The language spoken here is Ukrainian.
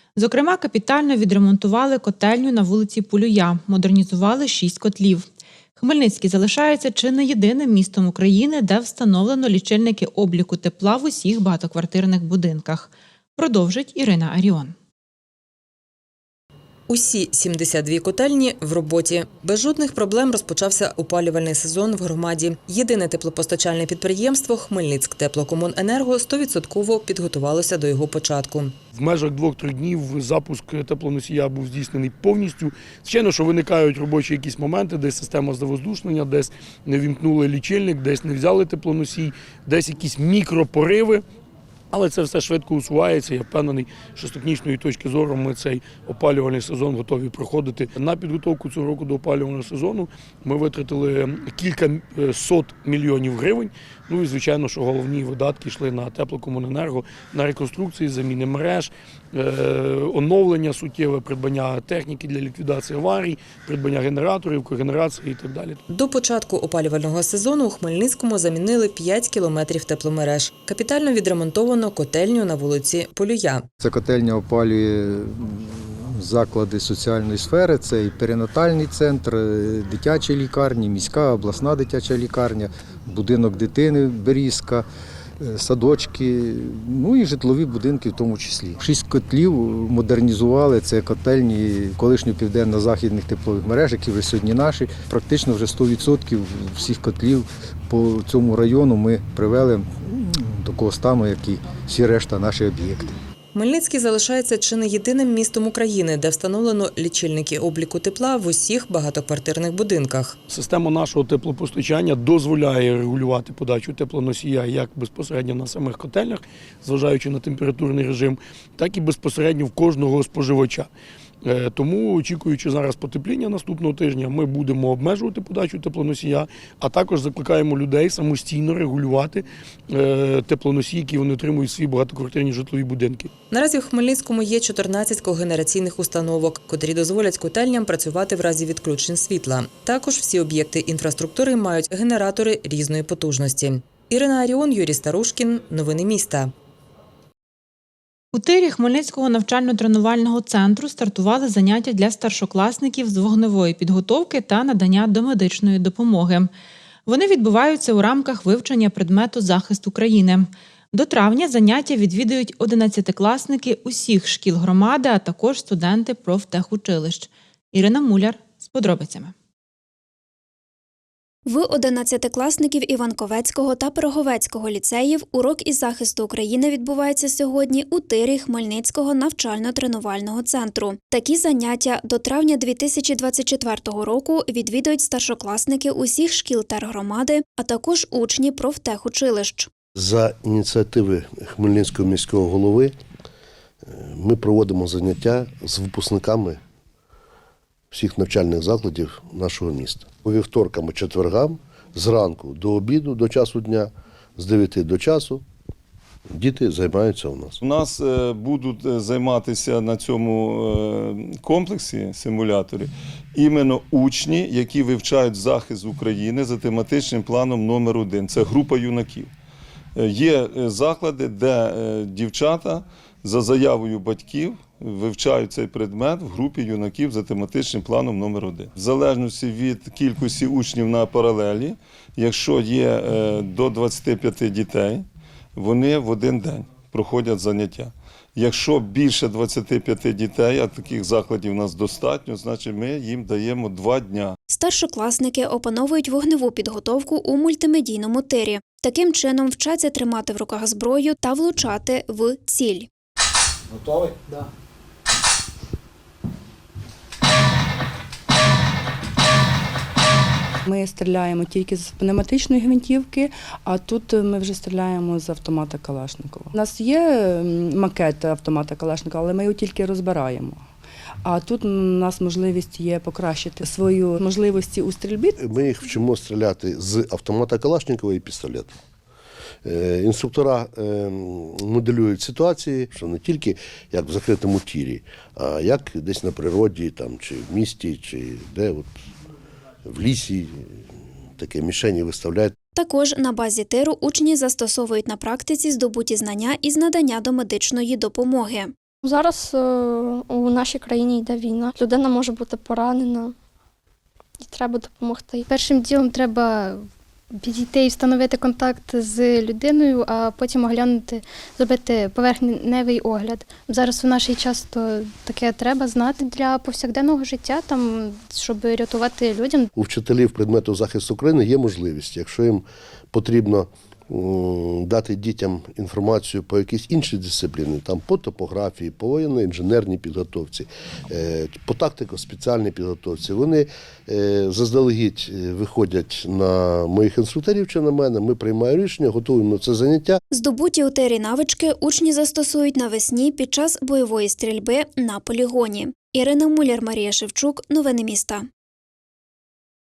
Зокрема, капітально відремонтували котельню на вулиці Полюя, модернізували шість котлів. Хмельницький залишається чи не єдиним містом України, де встановлено лічильники обліку тепла в усіх багатоквартирних будинках. Продовжить Ірина Аріон. Усі 72 котельні в роботі. Без жодних проблем розпочався опалювальний сезон в громаді. Єдине теплопостачальне підприємство Хмельницьк теплокомуненерго 100% підготувалося до його початку. В межах двох-трьох днів запуск теплоносія був здійснений повністю. Звичайно, що виникають робочі якісь моменти, десь система завоздушнення, десь не вімкнули лічильник, десь не взяли теплоносій, десь якісь мікропориви. Але це все швидко усувається. Я впевнений, що з технічної точки зору ми цей опалювальний сезон готові проходити. На підготовку цього року до опалювального сезону ми витратили кілька е, сот мільйонів гривень. Ну і звичайно, що головні видатки йшли на теплокомуненерго, на реконструкції, заміни мереж, е, оновлення суттєве, придбання техніки для ліквідації аварій, придбання генераторів, когенерації і так далі. До початку опалювального сезону у Хмельницькому замінили 5 кілометрів тепломереж. Капітально відремонтовано котельню на вулиці Полюя. Ця котельня опалює заклади соціальної сфери, це і перинатальний центр, е, дитячі лікарні, міська, обласна дитяча лікарня, будинок дитини Берізка, е, садочки, ну і житлові будинки в тому числі. Шість котлів модернізували, це котельні колишньої південно-західних теплових мереж, які вже сьогодні наші. Практично вже 100% всіх котлів по цьому району ми привели до такого стану, як і всі решта наші об'єкти. Хмельницький залишається чи не єдиним містом України, де встановлено лічильники обліку тепла в усіх багатоквартирних будинках. Система нашого теплопостачання дозволяє регулювати подачу теплоносія як безпосередньо на самих котельнях, зважаючи на температурний режим, так і безпосередньо в кожного споживача. Е, Тому, очікуючи зараз потепління наступного тижня, ми будемо обмежувати подачу теплоносія, а також закликаємо людей самостійно регулювати е, теплоносії, які вони отримують в свої багатоквартирні житлові будинки. Наразі в Хмельницькому є 14 когенераційних установок, котрі дозволять котельням працювати в разі відключень світла. Також всі об'єкти інфраструктури мають генератори різної потужності. Ірина Аріон, Юрій Старушкін. Новини міста. У тирі Хмельницького навчально-тренувального центру стартували заняття для старшокласників з вогневої підготовки та надання домедичної допомоги. Вони відбуваються у рамках вивчення предмету захист України. До травня заняття відвідують 11-класники усіх шкіл громади, а також студенти профтехучилищ. Ірина Муляр з подробицями. В одинадцятикласників Іванковецького та Пироговецького ліцеїв урок із захисту України відбувається сьогодні у тирі Хмельницького навчально-тренувального центру. Такі заняття до травня 2024 року відвідують старшокласники усіх шкіл тергромади, а також учні профтехучилищ. За ініціативи Хмельницького міського голови е, ми проводимо заняття з випускниками всіх навчальних закладів нашого міста. По вівторкам і четвергам зранку до обіду, до часу дня, з 9 до часу діти займаються у нас. У нас е, будуть е, займатися на цьому е, комплексі симуляторі іменно учні, які вивчають захист України за тематичним планом номер 1 Це група юнаків. Є заклади, де дівчата за заявою батьків вивчають цей предмет в групі юнаків за тематичним планом номер 1 В залежності від кількості учнів на паралелі, якщо є е, до 25 дітей, вони в один день проходять заняття. Якщо більше 25 дітей, а таких закладів у нас достатньо, значить ми їм даємо два дня. Старшокласники опановують вогневу підготовку у мультимедійному тирі. Таким чином вчаться тримати в руках зброю та влучати в ціль. Ми стріляємо тільки з пневматичної гвинтівки, а тут ми вже стріляємо з автомата Калашникова. У нас є макет автомата Калашникова, але ми його тільки розбираємо. А тут у нас можливість є покращити свої можливості у стрільбі. Ми їх вчимо стріляти з автомата Калашникова і пістолета. Е, Інструктора е, моделюють ситуації, що не тільки як в закритому тірі, а як десь на природі, там, чи в місті, чи де от, в лісі таке мішені виставляють. Також на базі тиру учні застосовують на практиці здобуті знання із надання домедичної допомоги. Зараз е, у нашій країні йде війна. Людина може бути поранена і треба допомогти. Першим ділом треба підійти і встановити контакт з людиною, а потім оглянути, зробити поверхневий огляд. Зараз у нашій часто таке треба знати для повсякденного життя, там, щоб рятувати людям. У вчителів предмету захисту України є можливість, якщо їм потрібно дати дітям інформацію по якійсь іншій дисципліні, там по топографії, по воєнно-інженерній підготовці, е, по тактико-спеціальній підготовці, вони е, заздалегідь е, виходять на моїх інструкторів чи на мене. Ми приймаємо рішення, готуємо це заняття. Здобуті у тирі навички учні застосують навесні під час бойової стрільби на полігоні. Ірина Муляр, Марія Шевчук. Новини міста.